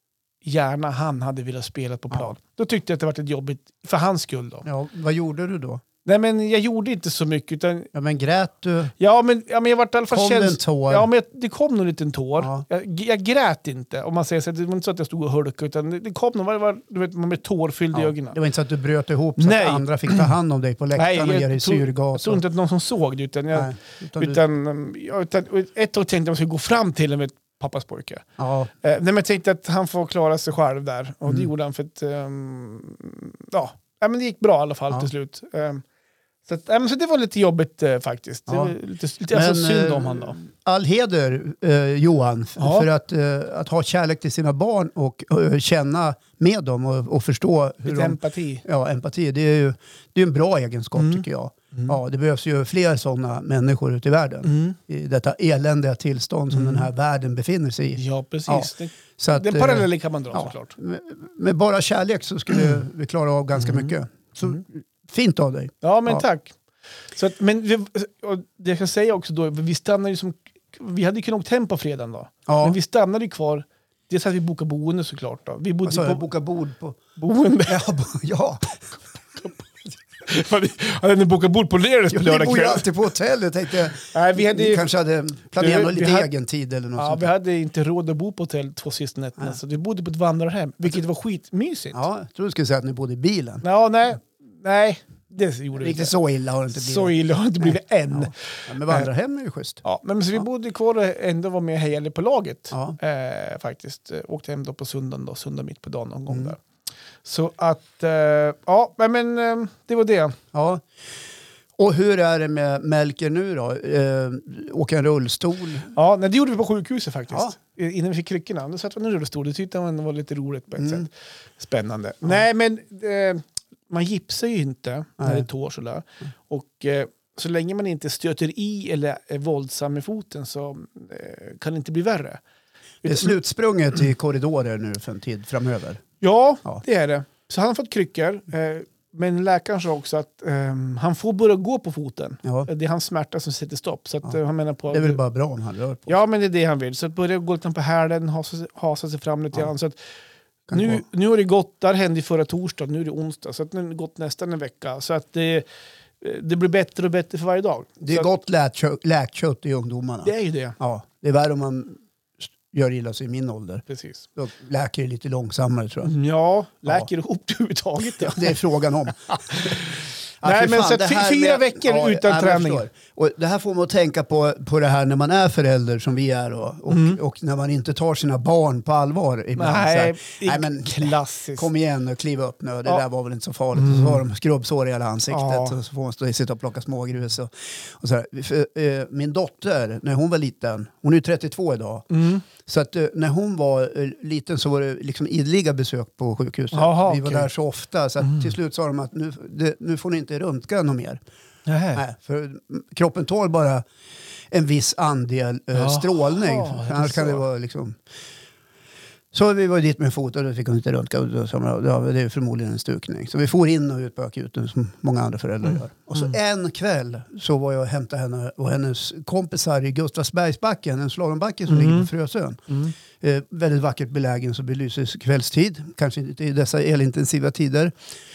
gärna han hade velat spela på plan. Då tyckte jag att det var ett jobbigt, för hans skull då. ja, vad gjorde du då? Nej, men jag gjorde inte så mycket. Utan, Ja, men grät du? ja, men, ja, men jag vart i alla fall Kom det en käns- tår? Ja, men jag, det kom nog en liten tår. Ja. Jag, jag grät inte, om man säger så. Det var inte så att jag stod och hulkade, utan det, det kom nog, det var, du vet, man blev tårfylld i Ja, ögonen. det var inte så att du bröt ihop så Nej. att andra fick ta hand om dig på läktaren och ge dig tror- jag syrgas? tror inte att någon som såg det, utan, jag, Nej, utan du, utan, mm, ja, utan och ett tag tänkte jag att jag skulle gå fram till en vet, pappas pojke. Eh, ja, nej, men jag tänkte att han får klara sig själv där, och det Mm. gjorde han för att, ehm, ja, ja, men det gick bra i alla fall Ja. till slut. Ehm, så, att, ja, men så det var lite jobbigt eh, faktiskt. Det Ja. var lite, lite alltså, Men, synd eh, om han då. All heder eh, Johan, f- Ja. för att, eh, att ha kärlek till sina barn och eh, känna med dem och, och förstå hur Lite de... empati. Ja, empati, det är ju det är en bra egenskap Mm. tycker jag. Ja, det behövs ju fler sådana människor ute i världen. Mm. I detta eländiga tillstånd som den här världen befinner sig i. Ja, precis. Den- Så att, Den eh, parallellen kan man dra ja. såklart. med, med bara kärlek så skulle vi klara av ganska Mm. mycket. Så fint av dig. Ja, men Ja. tack. Så att, men vi, och det jag kan säga också då, vi stannade ju som... Vi hade ju kunnat åkt hem på fredagen då, Ja. men vi stannade ju kvar. Dels att vi bokade boende såklart då. Vi bodde Vad sa ju Alltså, jag? på Boka bord på... boende. Ja, bo- ja. hade ni bokat bord på Leris på Jag vi lördag bor ju kväll? alltid på hotell. Jag tänkte, Nej, vi hade ni ju... kanske hade planerat Du, vi lite hade- egen tid eller något Ja, sånt. vi hade inte råd att bo på hotell två sista nätterna, Nej. Alltså- så vi bodde på ett vandrarhem, vilket var skitmysigt. Ja, Ja, jag trodde du skulle säga att ni bodde i bilen. nej, nej, det gjorde vi inte. Riktigt så illa har det inte blivit. Så illa har det inte blivit än. Ja, men vandrarhem är ju schysst. Ja, men så vi bodde kvar och ändå var med och hejade på laget. Ja. Eh, faktiskt. Eh, Åkte hem då på söndagen, då, söndag mitt på dagen någon gång Mm. där. Så att, eh, ja, nej, men eh, det var det. Ja. Och hur är det med Melker nu då? Eh, åker en rullstol? Ja, nej, det gjorde vi på sjukhuset faktiskt. Ja. I- Innan vi fick kryckorna. Då satt man i rullstol, det tyckte man var lite roligt på ett Mm. sätt. Spännande. Nej, men eh, man gipsar ju inte när det Nej. Mm. är tår sådär. Och eh, så länge man inte stöter i eller är våldsam med foten så eh, kan det inte bli värre. Det är slutsprunget i korridorer nu för en tid framöver. Ja, Ja. det är det. Så han har fått kryckor. Eh, men läkaren sa också att ehm, han får börja gå på foten. Ja. Det är hans smärta som sätter stopp. Så att, Ja. eh, han menar på Det är väl bara bra om han rör på Ja, men det är det han vill. Så att börja gå lite på hälen, hasa, hasa sig fram lite Ja. grann. Så att Kan nu, gå. nu har det gått, där hände ju förra torsdagen, nu är det onsdag. Så att nu har det gått nästan en vecka. Så att det, det blir bättre och bättre för varje dag. Det så är att- gott läkkö- läkkött i ungdomarna. Det är ju det. Ja, det är värre om man s- gör illa sig i min ålder. Precis. Då läker det lite långsammare tror jag. Ja, läker ihop det överhuvudtaget. Det är frågan om. Ah, Nej, fy men så att det här fy- fyra veckor utan men jag träning. förstår. Och det här får mig att tänka på, på det här när man är förälder som vi är och, och, och när man inte tar sina barn på allvar ibland. så här, Mm. Nej, nej men klassiskt. kom igen och kliva upp nu, det Ja. där var väl inte så farligt. Och så har de skrubbsår i hela ansiktet Ja. och så får man stå, sitta och plocka smågrus. Och, och så här. För, eh, min dotter, när hon var liten, hon är ju 32 idag, så att eh, när hon var eh, liten så var det liksom ideliga besök på sjukhuset. Jaha, vi var okej. där så ofta så att till slut sa de att nu, det, nu får ni inte röntga något mer. Nej, för mm, kroppen tål bara en viss andel eh, Jaha, strålning. är det Annars kan det så? vara liksom... Så vi var dit med fot och då fick hon inte röntga. Och då sa man, ja, det är förmodligen en stukning. Så vi for in och ut på akuten som många andra föräldrar Mm. gör. Och så en kväll så var jag och hämtade henne och hennes kompisar i Gustavsbergsbacken, en slalombacke som ligger Mm. på Frösön. Eh, väldigt vackert belägen så belyses kvällstid. Kanske inte i dessa elintensiva tider.